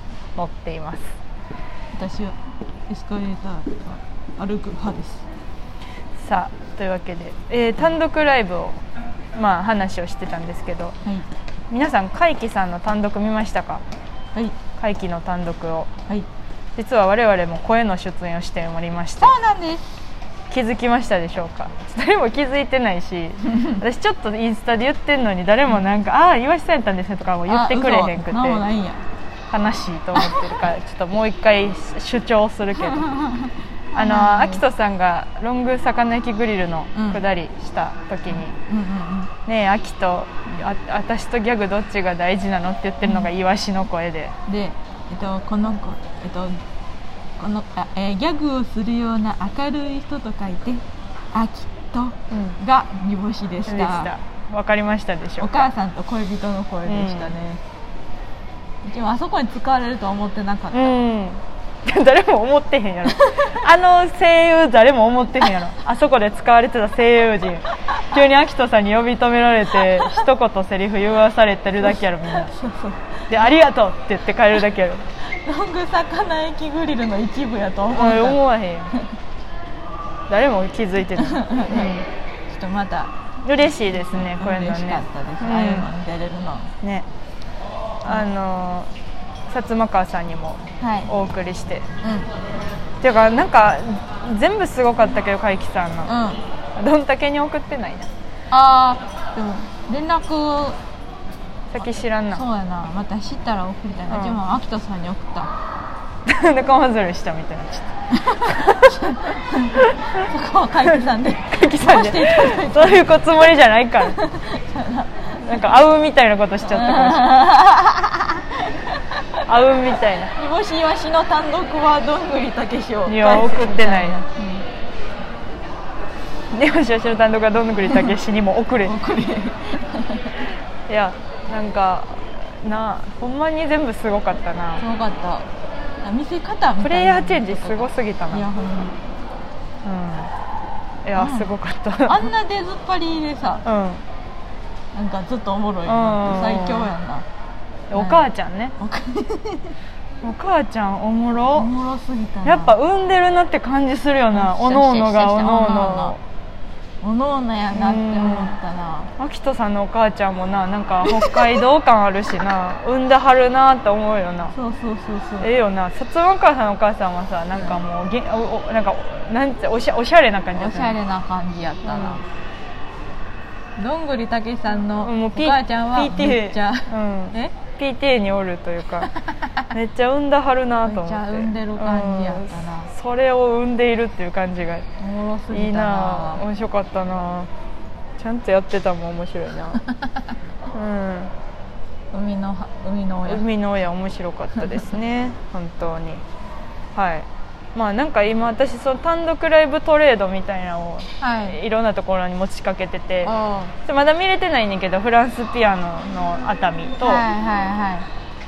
乗っています私はエスカレーターとか歩く派ですさあというわけで、えー単独ライブをまあ話をしてたんですけどはい皆さん海輝さんの単独見ましたかはい海輝の単独をはい実は我々も声の出演をしておりましてそうなんです気づきましたでしょうか誰も気づいてないし私ちょっとインスタで言ってんのに誰もなんか「ああ岩下さんやったんですね」とかも言ってくれへんくてあ嘘なんもないんや悲しいと思ってるからちょっともう一回主張するけどあのアキトさんがロング魚焼きグリルの下りした時に「うんうんうんねえアキトあ私とギャグどっちが大事なの?」って言ってるのがイワシの声でで、えっと、この子、えっと、この、あえーギャグをするような明るい人と書いて、あきっとうんが煮干しででし。したたわかりましたでしょおうか母さんと恋人の声でしたね。でもあそこに使われるとは思ってなかった。うん 誰も思ってへんやろあの声優誰も思ってへんやろあそこで使われてた声優陣急にアキトさんに呼び止められて一言セリフ言わされてるだけやろみんなそうそう。で「ありがとう」って言って帰るだけやろロング魚焼きグリルの一部やと思っおいた。ちょ思わへんやん誰も気づいてない、っとまたうん、嬉しいですねこういうの嬉しかねったです。うんああいうの見られるの。はねあのー薩摩川さんにもい。お送りしてうっていうかなんか全部すごかったけど海輝さんのん。うん。どんだけに送ってないなああ、でも連絡を先知らんなそうやなまた知ったら送りたいな、うんでも秋田さんに送った 仲間ずれしたみ たいなちょっそこは海部さんでと海輝さん回していただでそういうこつもりじゃないからなんか会うみたいなことしちゃったかもしれない会 うみたいな煮干しイワシの単独はどんぐりたけしをいや送ってないななでもしの単独はどんぐりたけしにも送れ送りいやなんかなあほんまに全部すごかったすなごかった見せ方みたいなプレイヤーチェンジすごすぎたないやうんほんまいやうんすごかっあたんな出ずっぱりでさうんなんかずっとおもろいのってうん最強やんなお母ちゃんねおかお母ちゃんおもおろもろすぎたなやっぱ産んでるなって感じするよなうんおのおのがしおたしたしたのおおのおののおのおのやなって思ったなあきとさんのお母ちゃんもななんか北海道感あるし な産んだはるなって思うよなそうそうそうそうええよな薩摩川さんのお母さんはさなんかもうげおおなんかおなんておしゃおしゃれな感じだおっしたゃよれな感じやったな、どんぐりたけしさんのうんもおう P- 母ちゃんは PTA めっちゃ、うんえ PTA におるという かめっちゃ産んだはるなと思ってめっちゃ産んでる感じやうったなんそれを産んでいるっていう感じがおもろすぎいいたなな面白かったなちゃんとやってたもん面白いな うん海のは海の親海の親面白かったです ね本当にはいまあなんか今私その単独ライブトレードみたいなのをはいいろんなところに持ちかけててあまだ見れてないねんけどフランスピアノの熱海あと、はいはいはい